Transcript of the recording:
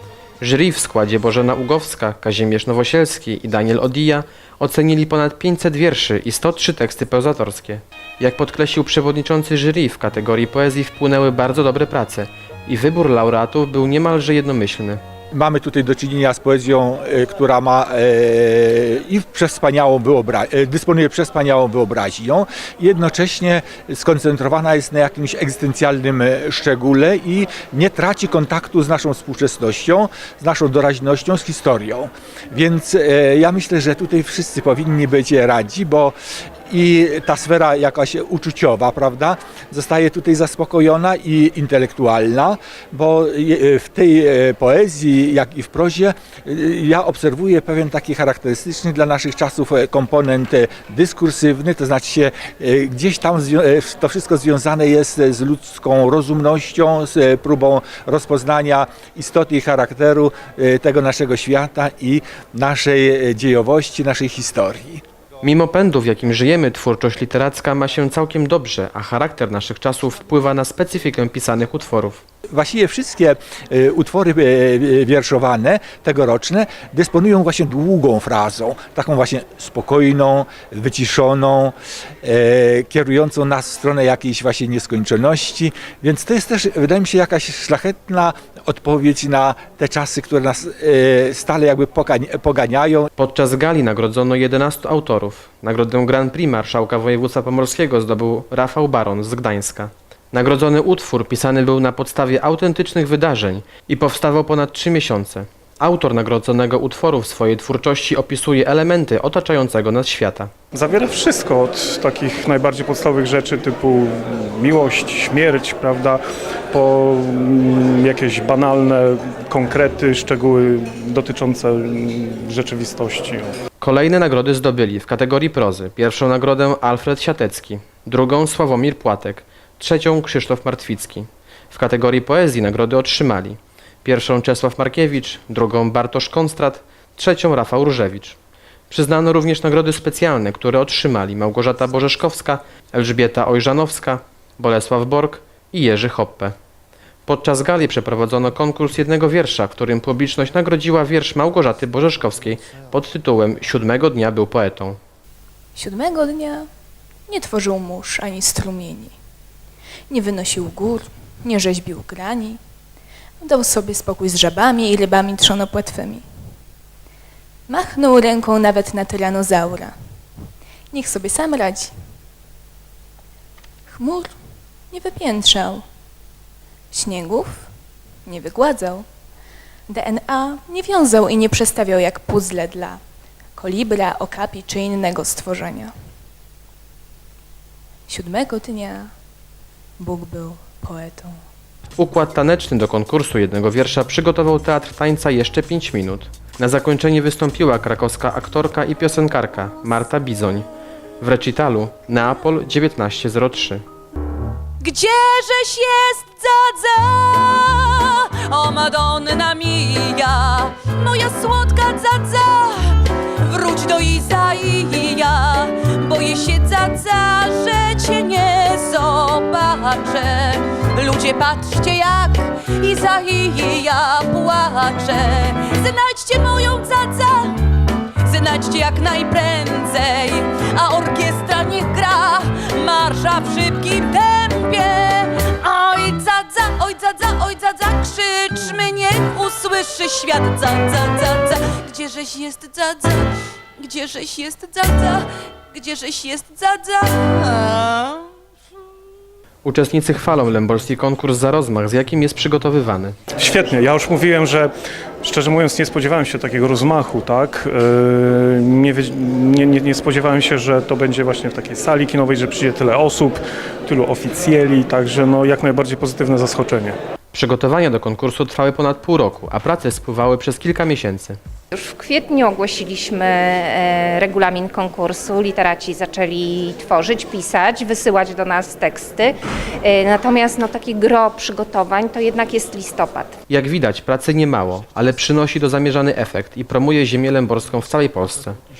Jury w składzie Bożena Ugowska, Kazimierz Nowosielski i Daniel Odija ocenili ponad 500 wierszy i 103 teksty prozatorskie. Jak podkreślił przewodniczący jury, w kategorii poezji wpłynęły bardzo dobre prace i wybór laureatów był niemalże jednomyślny. Mamy tutaj do czynienia z poezją, e, która ma e, i przewspaniałą wyobra- e, dysponuje przewspaniałą wyobraźnią jednocześnie skoncentrowana jest na jakimś egzystencjalnym szczególe i nie traci kontaktu z naszą współczesnością, z naszą doraźnością, z historią. Więc ja myślę, że tutaj wszyscy powinni być radzi, bo i ta sfera jakaś uczuciowa, prawda, zostaje tutaj zaspokojona i intelektualna, bo je- w tej e, poezji, jak i w prozie, e, ja obserwuję pewien taki charakterystyczny dla naszych czasów e, komponent e, dyskursywny, to znaczy się e, gdzieś tam e, to wszystko związane jest e, z ludzką rozumnością, z e, próbą rozpoznania istoty i charakteru e, tego naszego świata i naszej e, dziejowości, naszej historii. Mimo pędu, w jakim żyjemy, twórczość literacka ma się całkiem dobrze, a charakter naszych czasów wpływa na specyfikę pisanych utworów. Właściwie wszystkie e, utwory e, wierszowane, tegoroczne, dysponują właśnie długą frazą, taką właśnie spokojną, wyciszoną, e, kierującą nas w stronę jakiejś właśnie nieskończoności, więc to jest też, wydaje mi się, jakaś szlachetna odpowiedź na te czasy, które nas e, stale jakby poganiają Podczas gali nagrodzono 11 autorów. Nagrodę Grand Prix Marszałka Województwa Pomorskiego zdobył Rafał Baron z Gdańska. Nagrodzony utwór pisany był na podstawie autentycznych wydarzeń i powstawał ponad 3 miesiące. Autor nagrodzonego utworu w swojej twórczości opisuje elementy otaczającego nas świata. Zawiera wszystko od takich najbardziej podstawowych rzeczy typu miłość, śmierć, prawda, po mm, jakieś banalne konkrety, szczegóły dotyczące mm, rzeczywistości. Kolejne nagrody zdobyli w kategorii prozy. Pierwszą nagrodę Alfred Siatecki, drugą Sławomir Płatek, trzecią Krzysztof Martwicki. W kategorii poezji nagrody otrzymali pierwszą Czesław Markiewicz, drugą Bartosz Konstrat, trzecią Rafał Różewicz. Przyznano również nagrody specjalne, które otrzymali Małgorzata Bożeszkowska, Elżbieta Ojżanowska, Bolesław Borg i Jerzy Hoppe. Podczas gali przeprowadzono konkurs jednego wiersza, którym publiczność nagrodziła wiersz Małgorzaty Bożeszkowskiej pod tytułem Siódmego dnia był poetą. Siódmego dnia nie tworzył mórz ani strumieni, nie wynosił gór, nie rzeźbił grani, dał sobie spokój z żabami i rybami trzonopłetwymi. Machnął ręką nawet na tyranozaura. Niech sobie sam radzi. Chmur nie wypiętrzał, śniegów nie wygładzał, DNA nie wiązał i nie przestawiał jak puzzle dla kolibra, okapi czy innego stworzenia. Siódmego dnia Bóg był poetą. Układ taneczny do konkursu jednego wiersza przygotował Teatr Tańca jeszcze 5 minut. Na zakończenie wystąpiła krakowska aktorka i piosenkarka Marta Bizoń. W recitalu Neapol 1903. Gdzieżeś jest Dzadza? O Madonna mia, moja słodka Dzadza, wróć do Izaija, boję się Dzadza, że cię nie Ludzie patrzcie jak Izaija płacze, znajdźcie moją Dzadzę, Znajdźcie jak najprędzej, a orkiestra niech gra marsza w szybkim tempie. Oj dzadza, oj dzadza, oj dzadza, krzyczmy, niech usłyszy świat. Dzadza, dzadza, gdzieżeś jest dzadza, gdzieżeś jest dzadza, gdzieżeś jest dzadza. A? Uczestnicy chwalą lęborski konkurs za rozmach, z jakim jest przygotowywany. Świetnie, ja już mówiłem, że szczerze mówiąc nie spodziewałem się takiego rozmachu, tak? Yy, Nie, nie, nie spodziewałem się, że to będzie właśnie w takiej sali kinowej, że przyjdzie tyle osób, tylu oficjeli, także no jak najbardziej pozytywne zaskoczenie. Przygotowania do konkursu trwały ponad pół roku, a prace spływały przez kilka miesięcy. Już w kwietniu ogłosiliśmy e, regulamin konkursu. Literaci zaczęli tworzyć, pisać, wysyłać do nas teksty. E, Natomiast no, takie gro przygotowań to jednak jest listopad. Jak widać, pracy nie mało, ale przynosi to zamierzany efekt i promuje ziemię lęborską w całej Polsce.